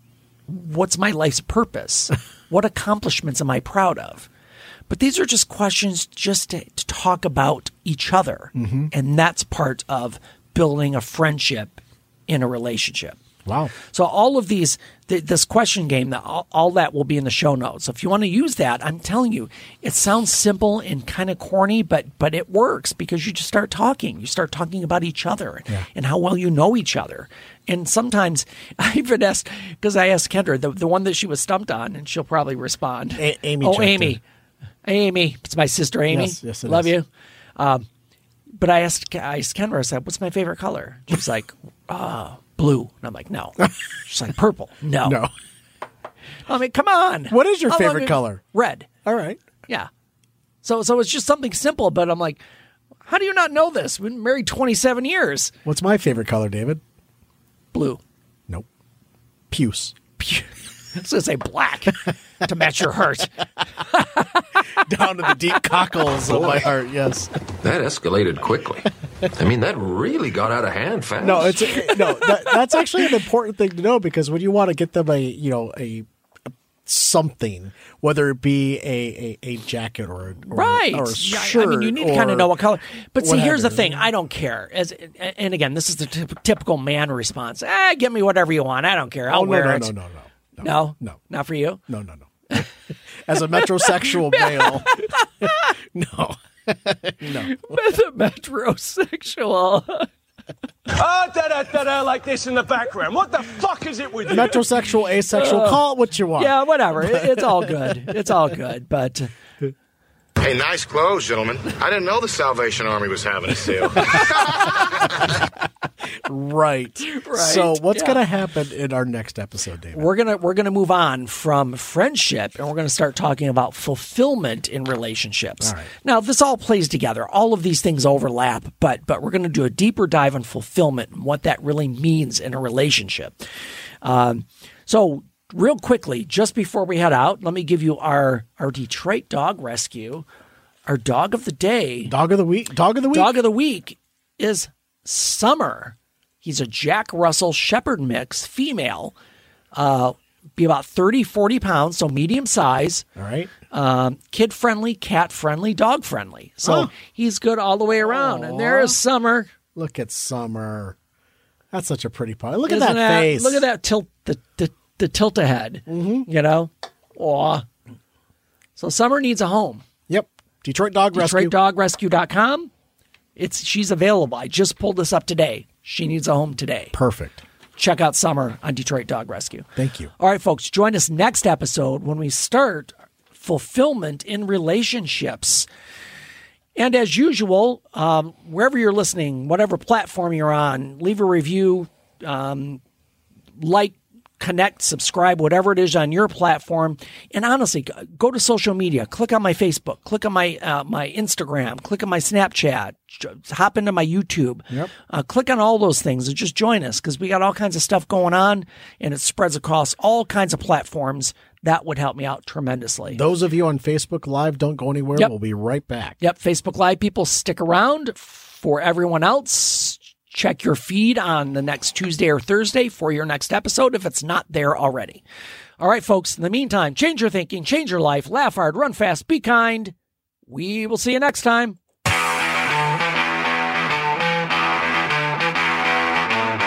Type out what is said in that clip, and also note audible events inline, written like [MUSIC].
What's my life's purpose? what accomplishments am I proud of? But these are just questions just to, to talk about each other. And that's part of building a friendship in a relationship. wow? So all of these, th- this question game, the, all, all that will be in the show notes. So if you want to use that, I'm telling you, it sounds simple and kind of corny, but but it works because you just start talking. You start talking about each other and how well you know each other. And sometimes [LAUGHS] I even asked because I asked Kendra the, the one that she was stumped on, and she'll probably respond. A- Amy oh checked Amy, Amy, it's my sister Amy. Yes, yes, it love is. you. Um, but I asked, I asked Kendra, I said, what's my favorite color? She was like, ah, blue. And I'm like, no. She's like, purple. No. No. I mean, come on. What is your How long favorite have- color? Red. [LAUGHS] All right. Yeah. So, so it's just something simple, but I'm like, how do you not know this? We've been married 27 years. What's my favorite color, David? Blue. Nope. Puce. I was going to say black to match your heart. [LAUGHS] Down to the deep cockles of my heart. Yes. That escalated quickly. I mean, that really got out of hand fast. [LAUGHS] No, it's eh, no. That, that's actually an important thing to know because when you want to get them a you know a, a something, whether it be a a, a jacket or, a- [LAUGHS] or right. or a Yeah, shirt, I mean, you need to kind or- of know what color. But see, here's the whatever. thing: I don't care. As and again, this is the typ- typical man response: "Ah, get me whatever you want. I don't care. I'll Oh, no, wear no, it." no, no, no, No? no, not for you. no, no, no. [LAUGHS] As [LAUGHS] a metrosexual male, no. With a metrosexual. Ah, da da da da, like this in the background. What the fuck is it with you? Metrosexual, asexual, call it what you want. yeah, whatever. It- it's all good. It's all good. But Hey, nice clothes, gentlemen. I didn't know the Salvation Army was having a sale. [LAUGHS] Right. So what's yeah. going to happen in our next episode, David? we're gonna we're gonna move on from friendship, and we're gonna start talking about fulfillment in relationships. All right. Now, this all plays together. All of these things overlap, but but we're going to do a deeper dive on fulfillment and what that really means in a relationship. Um, so, real quickly, just before we head out, let me give you our our Detroit dog rescue, our dog of the day. Dog of the week. Dog of the week. Dog of the week is Summer. He's a Jack Russell Shepherd mix, female, uh, be about 30, 40 pounds, so medium size All right. um, kid friendly, cat friendly, dog friendly. So he's good all the way around. And there is Summer. Look at Summer. That's such a pretty part. Look at Isn't that, face. Mm-hmm. Look at that tilt the the, the tilt ahead. You know, aw. So Summer needs a home. Yep. Detroit Dog Rescue. DetroitDogRescue.com. It's she's available. I just pulled this up today. She needs a home today. Perfect. Check out Summer on Detroit Dog Rescue. Thank you. All right, folks, join us next episode when we start fulfillment in relationships. And as usual, um, wherever you're listening, whatever platform you're on, leave a review, um, like, connect, subscribe, whatever it is on your platform. And honestly, g- go to social media. Click on my Facebook. Click on my uh, my Instagram. Click on my Snapchat. j- Hop into my YouTube. Uh, click on all those things and just join us because we got all kinds of stuff going on, and it spreads across all kinds of platforms. That would help me out tremendously. Those of you on Facebook Live, don't go anywhere. Yep. We'll be right back. Yep, Facebook Live people stick around. For everyone else, check your feed on the next Tuesday or Thursday for your next episode if it's not there already. All right, folks, in the meantime, change your thinking, change your life, laugh hard, run fast, be kind. We will see you next time.